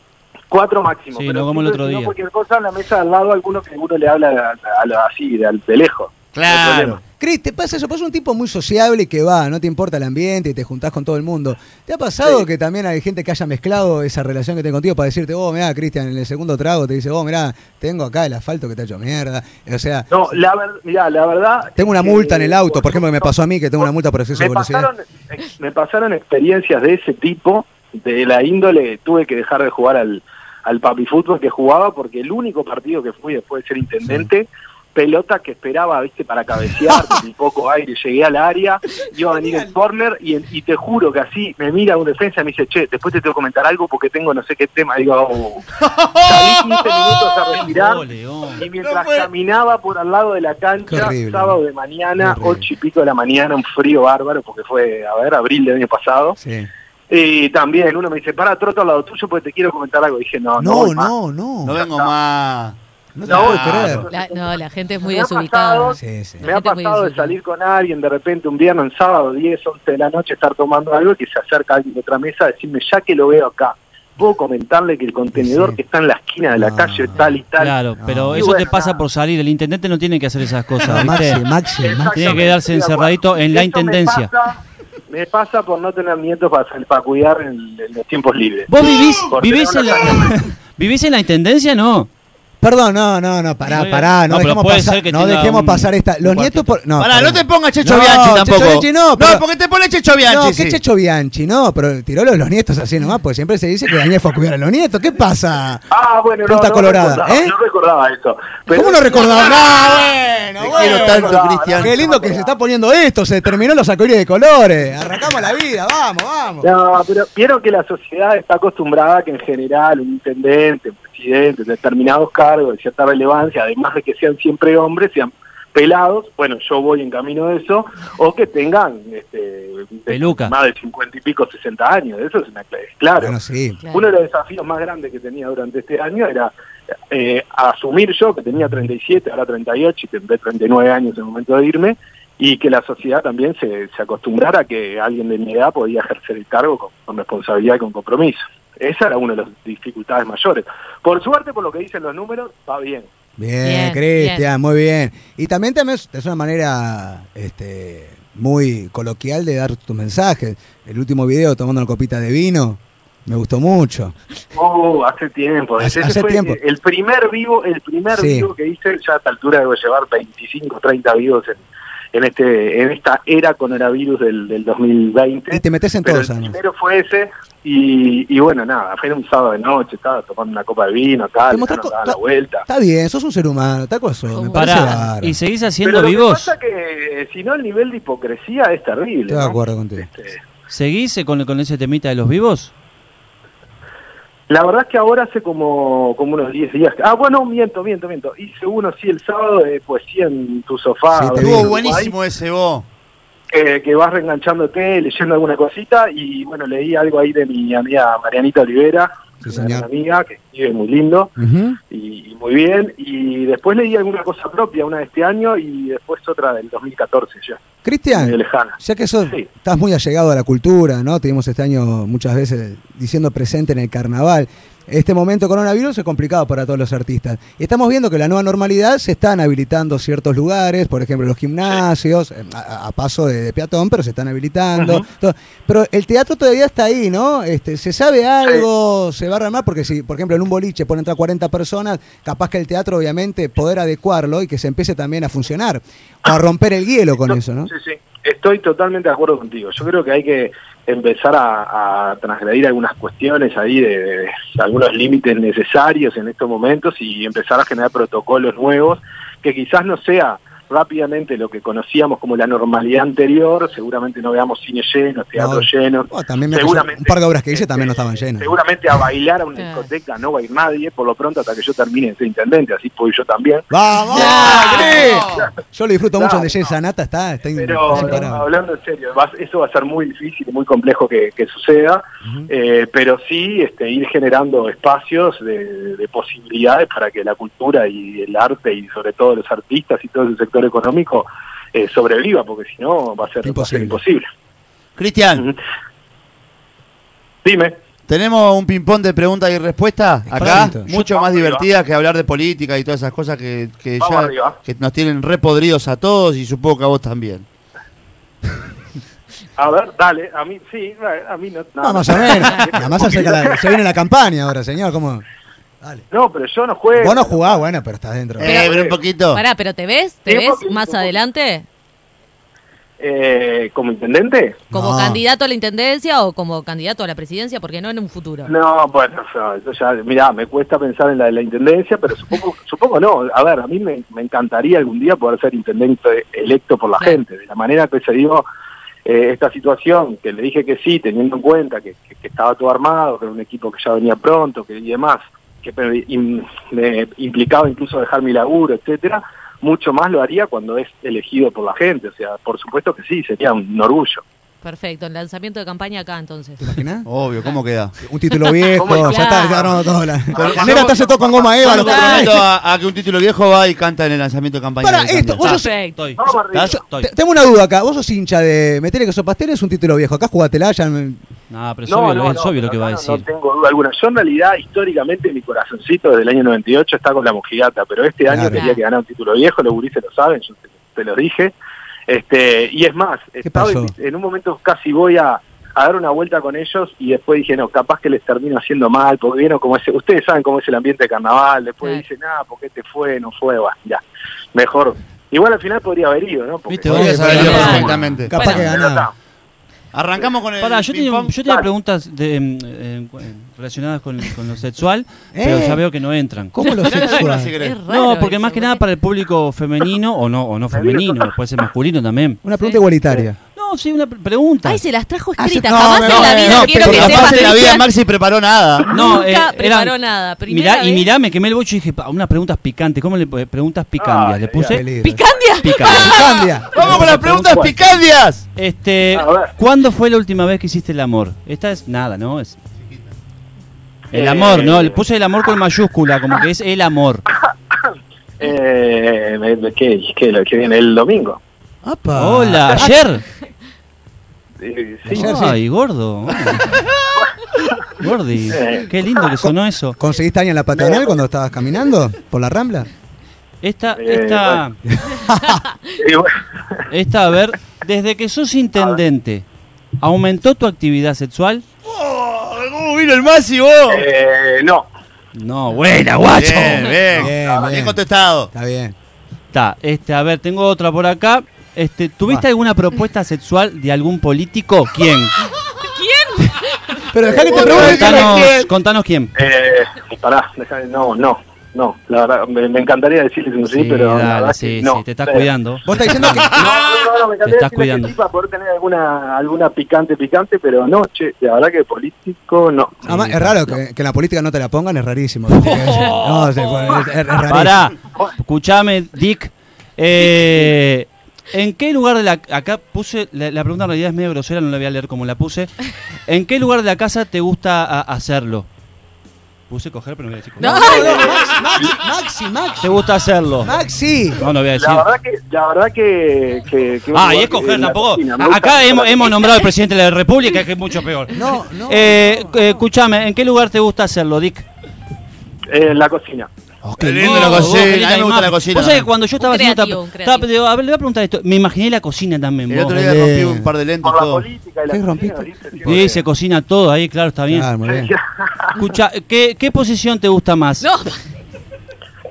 Cuatro máximo. Sí, no como el si otro si día. cualquier cosa en la mesa de al lado, alguno que uno le habla a- a lo- así, de, al- de lejos. No hay problema. Cris, te pasa eso, vos sos un tipo muy sociable que va, no te importa el ambiente y te juntás con todo el mundo. ¿Te ha pasado Sí. que también hay gente que haya mezclado esa relación que tengo contigo para decirte, oh, mirá, Cristian, en el segundo trago te dice, oh, mirá, tengo acá el asfalto que te ha hecho mierda? O sea, No, la, ver- mirá, la verdad. tengo una eh, multa en el auto, por ejemplo, que me pasó a mí que tengo una multa por exceso de me velocidad. pasaron, ex- me pasaron experiencias de ese tipo, de la índole, tuve que dejar de jugar al, al papi fútbol que jugaba porque el único partido que fui después de ser intendente, pelota que esperaba, viste, para cabecear, con poco aire, llegué al área, iba a venir el corner y, el- y te juro que así me mira un defensa y me dice, che, después te tengo que comentar algo porque tengo no sé qué tema, digo, "Oh". salí 15 minutos a respirar. Ole, hombre. Y mientras caminaba por al lado de la Qué cancha, horrible. sábado de mañana, Qué horrible. ocho y pico de la mañana, un frío bárbaro, porque fue, a ver, abril del año pasado. Sí. Y también uno me dice, para, troto al lado tuyo porque te quiero comentar algo. Y dije, no, no, No, voy más. no, no. No No, vengo más. te puedo claro. creer. La- no, la gente es muy Me ha desubicada. pasado- Sí, sí. Me ha gente muy pasado de desubicada. salir con alguien de repente un viernes, un sábado, 10, 11 de la noche, estar tomando algo y que se acerca alguien de otra mesa a decirme, ya que lo veo acá, puedo comentarle que el contenedor Sí. que está en la esquina de la No. calle tal y tal. Claro, No. pero Y eso te bueno, pasa nada. por salir. El intendente no tiene que hacer esas cosas, No, ¿viste? Maxi, Maxi, Maxi. Tiene que quedarse Exactamente, encerradito en la Eso me intendencia. pasa- Me pasa por no tener nietos para, para cuidar en, en los tiempos libres. ¿Vos vivís, Por vivís, tener en la, ¿Vivís en la intendencia? No. Perdón, no, no, no, pará, No, pará, no, pero dejemos puede ser pasar, que no tenga dejemos un- pasar esta. Los un nietos por. No, Pará, perdón. no te pongas Checho No, Bianchi tampoco. Checho Bianchi no, pero- porque te pones Checho Bianchi. No, ¿qué sí. Checho Bianchi? No, pero tiró los, los nietos así nomás, porque siempre se dice que Daniel fue a cuidar a los nietos. ¿Qué pasa? Ah, bueno, no, Punta no colorada, recordaba, ¿eh? no recordaba eso. Pero- ¿Cómo no recordaba? Ah, Te quiero tanto, no, Cristian. Qué lindo que se está poniendo esto, se terminó los acuarios de colores. Arrancamos la vida, vamos, vamos. No, pero vieron que la sociedad está acostumbrada a que en general un intendente, un presidente, determinados cargos de cierta relevancia, además de que sean siempre hombres, sean pelados, bueno, yo voy en camino de eso, o que tengan este, Peluca. más de 50 y pico, 60 años, eso es una cl- es claro. Bueno, sí. Claro. Uno de los desafíos más grandes que tenía durante este año era eh, asumir yo, que tenía 37, ahora 38 y tendré 39 años en el momento de irme, y que la sociedad también se, se acostumbrara a que alguien de mi edad podía ejercer el cargo con, con responsabilidad y con compromiso. Esa era una de las dificultades mayores. Por suerte, por lo que dicen los números, va bien. Bien, Bien, Cristian, muy bien. Y también, también es es una manera este, muy coloquial de dar tus mensajes. El último video tomando una copita de vino, me gustó mucho. Oh, hace tiempo. Hace- Ese hace fue tiempo. El primer vivo, el primer Sí. vivo que hice, ya a esta altura debo llevar 25, 30 vivos en, en este en esta era coronavirus del, del 2020. Y te metes Este en Pero todos, el además. primero fue ese y, y bueno, nada, fue un sábado de noche, estaba tomando una copa de vino acá, Te le mostrás co- daba la vuelta. Está bien, sos un ser humano, está cosa, me ¿Cómo? parece Pará, bárbaro. ¿y seguís Pero haciendo lo que vivos? pasa que eh, si no el nivel de hipocresía es terrible. Estoy de ¿no? acuerdo contigo. Este, ¿Seguís eh, con, con ese temita de los vivos? La verdad es que ahora hace como, como unos 10 días. que- Ah, bueno, miento, miento, miento. Hice uno, sí, el sábado de poesía en tu sofá. Sí, te en vi. Uruguay, Estuvo buenísimo ese vos. Que, que vas reenganchándote, leyendo alguna cosita. Y bueno, leí algo ahí de mi amiga Marianita Olivera, Sí, una gran señor. amiga que escribe muy lindo Ujú. y, y muy bien. Y después leí alguna cosa propia, una de este año y después otra del 2014 ya, Cristian, medio lejana. ya que sos, Sí. estás muy allegado a la cultura, ¿no? Tuvimos este año muchas veces diciendo presente en el carnaval. Este momento coronavirus es complicado para todos los artistas. Y estamos viendo que la nueva normalidad se están habilitando ciertos lugares, por ejemplo los gimnasios, eh, a, a paso de, de peatón, pero se están habilitando. Todo. Pero el teatro todavía está ahí, ¿no? Este, ¿Se sabe algo? ¿Se va a armar? Porque si, por ejemplo, en un boliche pueden entrar 40 personas, capaz que el teatro obviamente poder adecuarlo y que se empiece también a funcionar. O a romper el hielo con No, eso, ¿no? Sí, sí. Estoy totalmente de acuerdo contigo. Yo creo que hay que empezar a, a transgredir algunas cuestiones ahí de, de algunos límites necesarios en estos momentos y empezar a generar protocolos nuevos que quizás no sea rápidamente lo que conocíamos como la normalidad anterior. Seguramente no veamos cine lleno, teatro No. lleno. Bueno, Ah, también me Seguramente. un par de obras que hice también no Este, estaban llenas. Seguramente a bailar a una Claro. discoteca no va a ir nadie, por lo pronto hasta que yo termine de ser intendente, así puedo ir yo también. ¡Vamos! Ya. Yo lo disfruto mucho Claro, de Jess Nata, está, está Pero imparable. no, hablando en serio, va- eso va a ser muy difícil y muy complejo que, que suceda, eh, pero sí este, ir generando espacios de, de posibilidades para que la cultura y el arte y sobre todo los artistas y todo el sector económico eh, sobreviva, porque si no va a ser va a ser Imposible. imposible. Cristian, Ujú. Dime. tenemos un ping-pong de preguntas y respuestas acá, Perfecto. mucho Vamos más arriba. divertidas que hablar de política y todas esas cosas que, que Vamos ya arriba. que nos tienen repodridos a todos y supongo que a vos también. A ver, dale, a mí sí, a mí no. No, más o menos. Además acerca la- se viene la campaña ahora, señor. ¿Cómo? Dale. No, pero yo no juego. Vos no jugás, bueno, pero estás dentro. eh, pero un poquito. Pará, pero ¿te ves? ¿Te Sí, ves porque- más adelante? Eh, ¿Como intendente? ¿Como No. candidato a la intendencia o como candidato a la presidencia? Porque no en un futuro. No, bueno, no, eso ya, mirá, me cuesta pensar en la de la intendencia, pero supongo, supongo no. A ver, a mí me, me encantaría algún día poder ser intendente electo por la Claro. gente. De la manera que se dio eh, esta situación, que le dije que sí, teniendo en cuenta que, que- que estaba todo armado, que era un equipo que ya venía pronto, que y demás, que me, im- me implicaba incluso dejar mi laburo, etcétera, mucho más lo haría cuando es elegido por la gente. O sea, por supuesto que sí, sería un orgullo. Perfecto, el lanzamiento de campaña acá entonces. ¿Te imaginas? Obvio, ¿cómo queda? Un título viejo, ¿Cómo? Ah, ya está, Claro. ya no, todo. La, Pero- la nena está hace todo con goma Yo Eva. Lo me comprometo a, a que un título viejo va y canta en el lanzamiento de campaña. Para del esto, cambio. vos sos- Estoy. Vamos arriba. Yo- estoy. Te- Tengo una duda acá. Vos sos hincha de Metele que sos pastel, es un título viejo. Acá jugatela ya. me- No, pero es obvio, lo- es obvio lo pero que va a no, no decir. tengo duda alguna. Yo en realidad, históricamente, mi corazoncito desde el año 98 está con la mojigata, pero este año Claro. quería que ganara un título viejo, los gurises lo saben, yo te, te lo dije. Este, y es más, estaba pasó? en un momento casi voy a, a dar una vuelta con ellos y después dije, no, capaz que les termino haciendo mal, porque vieron como es, ustedes saben cómo es el ambiente de carnaval, después Claro. dicen, ah, ¿por qué te fue? No fue, va, ya, mejor. Igual al final podría haber ido, ¿no? Porque- Viste, Podría Sí, haber ido pero- perfectamente. Capaz Bueno, que Pero ganaba. está. Arrancamos con el. Pará, yo tenía, ping-pong. yo tenía Dale. preguntas de, mm, eh, eh, relacionadas con, con lo sexual, pero Eh. ya veo que no entran. ¿Cómo lo Dale, dale, una, si sexual? querés. Es raro No, porque eso, más que ¿por nada qué? para el público femenino o no, o no femenino, puede ser masculino también. Una Sí. pregunta igualitaria. No, sí, una pre- pregunta. Ay, se las trajo escritas. Ah, se- jamás no, en la vida No, quiero pero que capaz sepan. en la vida Maxi preparó nada. No, eh, Nunca eran- preparó nada. Primera mirá- Y vez. mirá, me quemé el bocho y dije, pa, unas preguntas picantes. ¿Cómo le po- preguntas picantes? Ay, le puse Dios. ¿Picandia? picantes. Cambia. Vamos con las preguntas ¿Cuál? picandias. Este, A ver. ¿cuándo fue la última vez que hiciste el amor? Esta es nada, ¿no? Es el Eh. amor, ¿no? Le puse el amor con mayúscula, como que es el amor. Eh, me- me- ¿qué, qué, lo que viene el domingo? Ah. Apa. Hola, ayer. Eh, sí. Ayer, sí. Ay, gordo. Gordi, Eh. qué lindo que sonó eso. ¿Conseguiste año en la patronal cuando estabas caminando por la rambla? Esta, Eh, esta, Y bueno, esta, a ver, desde que sos intendente, ¿aumentó tu actividad sexual? Oh, ¿Cómo vino el Maxi vos? eh, no, No, buena, guacho. Bien, bien. Bien, Bien, bien. contestado. Está bien. Está, este, a ver, tengo otra por acá. este, ¿tuviste alguna propuesta sexual de algún político? ¿Quién? Pero dejá que te Contanos, pregunte. contanos quién. Eh, pará, déjame- no, no, no. La verdad, me, me encantaría decirles un sí, pero. la dale, verdad sí, que sí, no. te estás Eh, cuidando. Ah, Vos estás diciendo que. No, no, no, me Te encantaría estás decirles que cuidando. sí para poder tener alguna, alguna picante, picante, pero no, che, la verdad que político no. Ah, Además, es raro que, que en la política no te la pongan, es rarísimo. No, se fue, es, es rarísimo. Pará, escuchame, Dick. Eh, ¿En qué lugar de la acá puse la, la pregunta en realidad es medio grosera, no la voy a leer como la puse. ¿En qué lugar de la casa te gusta a- hacerlo? Puse coger, pero no voy a decir coger. No, no, no, Maxi, Maxi, Maxi. ¿Te gusta hacerlo? Maxi. No, no voy a decir. La verdad que. La verdad que, que- que- eh, Ah, y que- es coger en la tampoco. cocina, me gusta Acá coger. hemos, hemos nombrado al presidente de la República, que es mucho peor. No, no. Eh, eh, escuchame, ¿en qué lugar te gusta hacerlo, Dick? Eh, en la cocina. Qué lindo la Oh, vos, cocina, qué linda a mí me gusta imagen. la cocina. Vos sabés que cuando yo estaba Un haciendo creativo, tap- un creativo. tap- digo, a ver, le voy a preguntar esto. Me imaginé la cocina también, El vos. otro día Bien. rompí un par de lentos. Por la todo. política y la ¿Qué cocina, rompiste? ¿viste? Sí, se cocina todo ahí, claro, está bien. Ah, muy bien. Escucha, ¿qué, qué posición te gusta más? No,